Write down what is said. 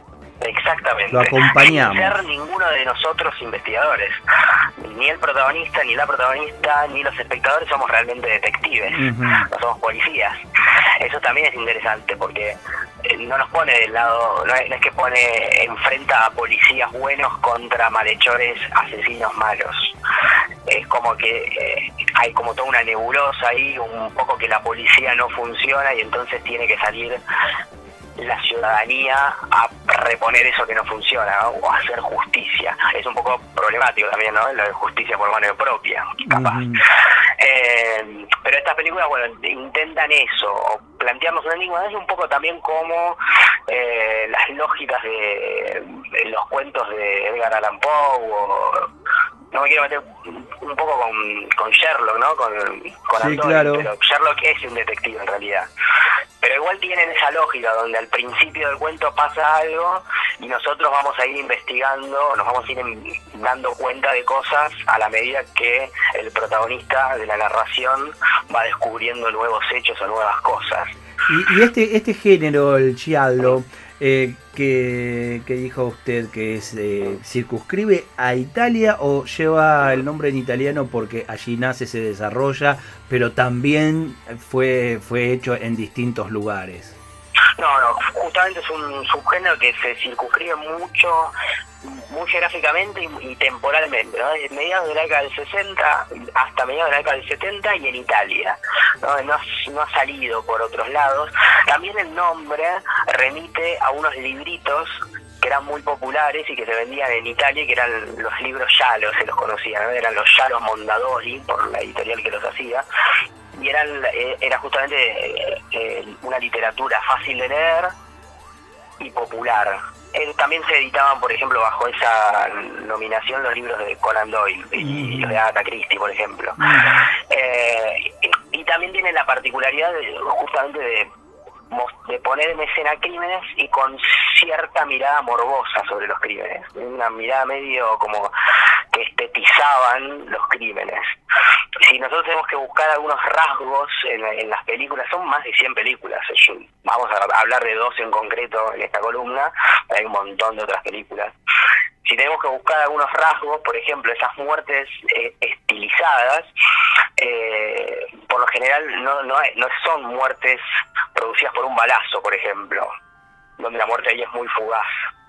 Exactamente. Lo acompañamos. Sin ser ninguno de nosotros investigadores. Ni el protagonista, ni la protagonista, ni los espectadores somos realmente detectives. Ujú. No somos policías. Eso también es interesante porque eh, no nos pone del lado, no es, no es que pone, enfrenta a policías buenos contra malhechores, asesinos malos. Es como que eh, hay como toda una nebulosa ahí, un poco que la policía no funciona y entonces tiene que salir la ciudadanía a reponer eso que no funciona ¿no? o a hacer justicia. Es un poco problemático también, ¿no? Lo de justicia por mano propia, capaz. Eh, pero estas películas, bueno, intentan eso, o plantearnos un enigma. Es un poco también como eh, las lógicas de, de los cuentos de Edgar Allan Poe, o no me quiero meter un poco con, con Sherlock, ¿no? Con, con Sí, claro. pero Sherlock es un detective en realidad. Pero igual tienen esa lógica donde al principio del cuento pasa algo y nosotros vamos a ir investigando, nos vamos a ir dando cuenta de cosas a la medida que el protagonista de la narración va descubriendo nuevos hechos o nuevas cosas. Y, y este, este género, el giallo, eh, que, dijo usted que es eh, circunscribe a Italia o lleva el nombre en italiano porque allí nace, se desarrolla, pero también fue, fue hecho en distintos lugares. No, no, justamente es un subgénero que se circunscribe mucho, muy geográficamente y, temporalmente, ¿no? Desde mediados de la década del 60 hasta mediados de la década del 70 y en Italia, ¿no? No ha salido por otros lados. También el nombre remite a unos libritos que eran muy populares y que se vendían en Italia, que eran los libros Yalos, se los conocían, ¿no? eran los Yalos Mondadori, por la editorial que los hacía, y eran eh, era justamente eh, eh, una literatura fácil de leer y popular. también se editaban, por ejemplo, bajo esa nominación los libros de Conan Doyle y los de Agatha Christie, por ejemplo. y, y también tiene la particularidad de, justamente de de poner en escena crímenes y con cierta mirada morbosa sobre los crímenes, una mirada medio como estetizaban los crímenes. Si nosotros tenemos que buscar algunos rasgos en, las películas, son más de 100 películas, vamos a hablar de dos en concreto en esta columna, hay un montón de otras películas. Si tenemos que buscar algunos rasgos, por ejemplo, esas muertes eh, estilizadas, eh, por lo general no, no son muertes producidas por un balazo, por ejemplo, donde la muerte ahí es muy fugaz,